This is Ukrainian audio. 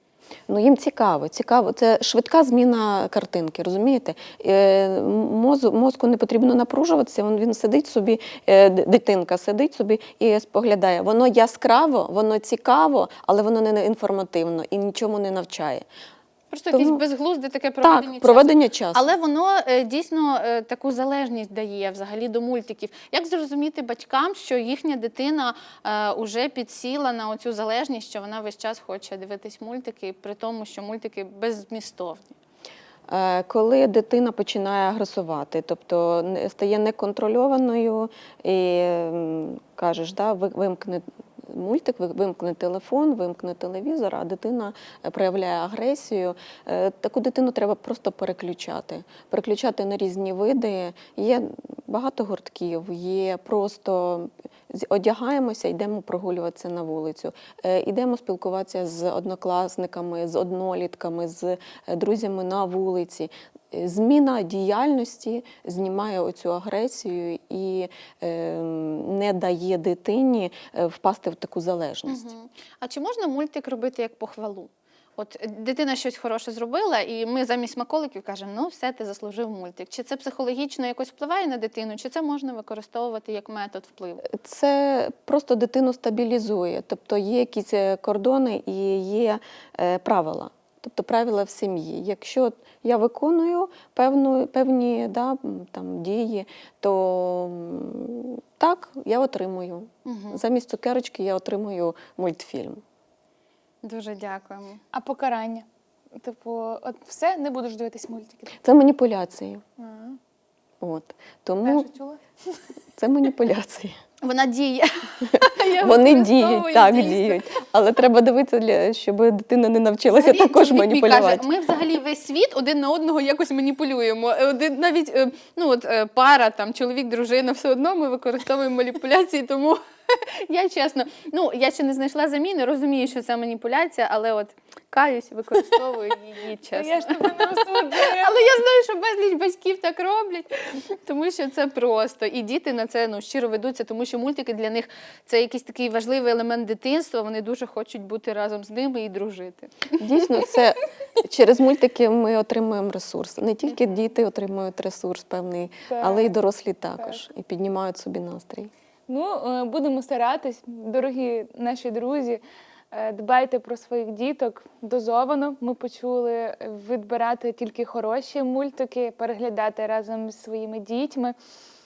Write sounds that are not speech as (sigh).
Ну, їм цікаво, цікаво. Це швидка зміна картинки, розумієте? Е, мозку не потрібно напружуватися, він сидить собі, е, дитинка сидить собі і споглядає. Воно яскраво, воно цікаво, але воно не інформативно і нічому не навчає. Просто Тому- якесь безглузде таке проведення Так, часу. проведення часу. Але воно е, дійсно е, таку залежність дає взагалі до мультиків. Як зрозуміти батькам, що їхня дитина е, уже підсіла на оцю залежність, що вона весь час хоче дивитись мультики, при тому, що мультики беззмістовні? Е, Коли дитина починає агресувати, тобто стає неконтрольованою і кажеш, да, ви- вимкни мультик, ви- вимкни телефон, вимкни телевізор, а дитина е, проявляє агресію. Е, Таку дитину треба просто переключати. Переключати на різні види. Є багато гуртків, є просто одягаємося, йдемо прогулюватися на вулицю, Е, йдемо спілкуватися з однокласниками, з однолітками, з друзями на вулиці. Зміна діяльності знімає оцю агресію і е, не дає дитині е, впасти в таку залежність. А чи можна мультик робити як похвалу? От е, дитина щось хороше зробила, і ми замість смаколиків кажемо, ну все, ти заслужив мультик. Чи це психологічно якось впливає на дитину, чи це можна використовувати як метод впливу? Це просто дитину стабілізує, тобто є якісь кордони і є правила. Тобто правила в сім'ї. Якщо я виконую певну, певні да, там, дії, то так, я отримую. Замість цукерочки я отримую мультфільм. Дуже дякуємо. А покарання? Типу, от все, не будеш дивитись мультики. Це маніпуляції. А, От. Тому Перше чула? це маніпуляції. Вона діє. (laughs) Вони діють, так, дійсно. діють. Але треба дивитися, щоб дитина не навчилася Взагалі, також маніпулювати. Каже, ми взагалі весь світ один на одного якось маніпулюємо. Е, Один навіть е, ну от е, пара, там чоловік, дружина, все одно ми використовуємо маніпуляції. Тому (laughs) я чесно, ну я ще не знайшла заміни, розумію, що це маніпуляція, але от каюсь, використовую її чесно. Я ж тебе не осуджую. Але я знаю, що безліч батьків так роблять, тому що це просто. І діти на це ну, щиро ведуться, тому що мультики для них це якийсь такий важливий елемент дитинства. Вони дуже хочуть бути разом з ними і дружити. Дійсно, це через мультики ми отримуємо ресурс. Не тільки діти отримують ресурс певний, Так. але й дорослі також і піднімають собі настрій. Ну, е, будемо старатись, дорогі наші друзі. е, Дбайте про своїх діток дозовано. Ми почули відбирати тільки хороші мультики, переглядати разом з своїми дітьми.